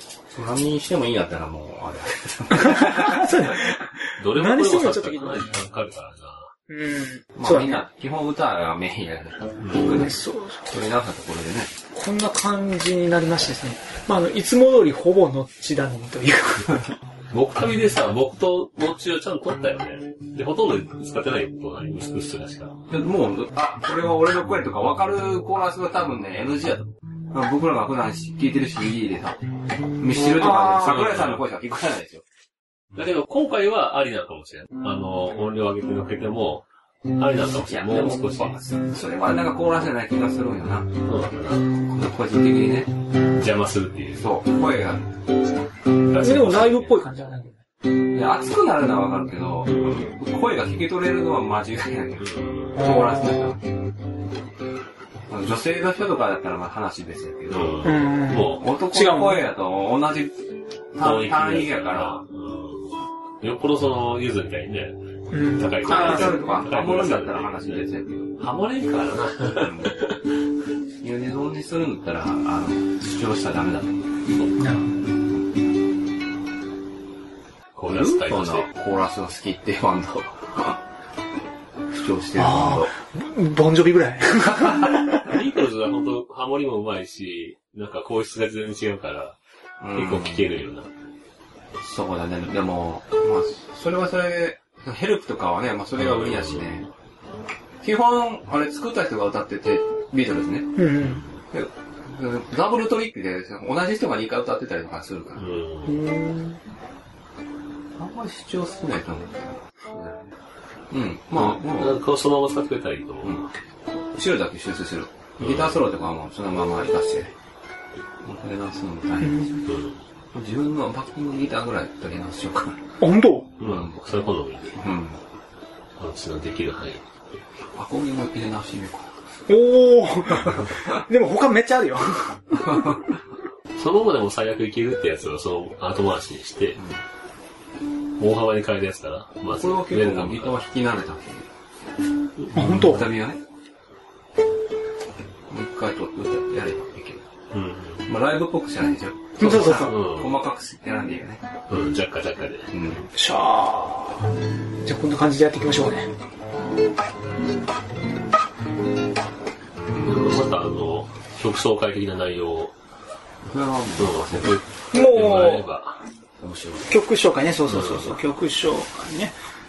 何にしてもいいんだったらもう、あれだけ ど。そうだね。どれもこれも何さしてもちょっと時間かかるからな。うん。まそうあだみんね。な、基本歌がメインやね。うん。そうそう。取り直したところでね。こんな感じになりましてですね。まあ、あの、いつも通りほぼのっちだのみという。僕旅でさ、僕ともちをちゃんと取ったよね。で、ほとんど使ってないことはない。薄くすらしか。でもう、あ、これは俺の声とか分かるコーラスは多分ね、NG だと思う。僕らが普段聞いてる CD でさ、ミスチルとかあー桜井さんの声しか聞こえないでしょ。だけど、今回はありなのかもしれない。あの、音量上げて乗っけても、ありなのかもしれない。もう少し。それはなんかコーラスじゃない気がするんよな。そうなんだな。個人的にね。邪魔するっていう。そう、声が。でもライブっぽい感じはないけどね。いや熱くなるのは分かるけど、声が聞き取れるのは間違いない。コーラスだから。女性の人とかだったらまあ話別だけど、うんうんも男の声だと同じう、単音域単位やから、うんよっぽどその、ゆずみたいにね、うん。高い声ああ、出せそれるとか、高いも声の出にせなるったら話別やけど。ハモれるからな。ユニゾンにするんだったら、あの、主張したらダメだと思う。コーラス隊そとんしなて。コーラスが好きっていうバンド。主張してるバンド。ボンジョビぐらい。ビートルズは本当ハモリもうまいし、なんか声質が全然違うから、うん結構聴けるような。そうだね。でも、まあ、それはそれで、ヘルプとかはね、まあそれが売りやしね。基本、あれ作った人が歌ってて、ビートルズね。うん。でダブルトリックで、同じ人が2回歌ってたりとかするからう。んあんまり主張少ないと思う。うん。まあ、もなうんかそのまま使ってくれたらいいと思う。後ろだけ修正する。ギターソロとかはもうそのまま活かして。もう取り直すのも大変ですよ。自分のバッキングギターぐらい取り直しようかな。温度うん。まあ、僕それ好みで、うん。私のできる範囲。アコギも入れ直してみようかおーでも他めっちゃあるよ。そのままでも最悪いけるってやつをその後回しにして、大幅に変えるやつから、まず、これを結ウェルダ構ムギかターらを弾き慣れたんですよ。あ、本当。痛みはね。もう一回とやればいける。うんまあライブっぽくしないでしょ。そうそうそう。うん。細かく選んでいいよね。うん。うん、ジャッカジャッカで。うん。しゃあ。じゃあこんな感じでやっていきましょうね。また、あの、曲紹介的な内容を、これはもううん、送ってもらえれもば、どうしよう。う、曲紹介ね。そうそうそうそう。曲紹介ね。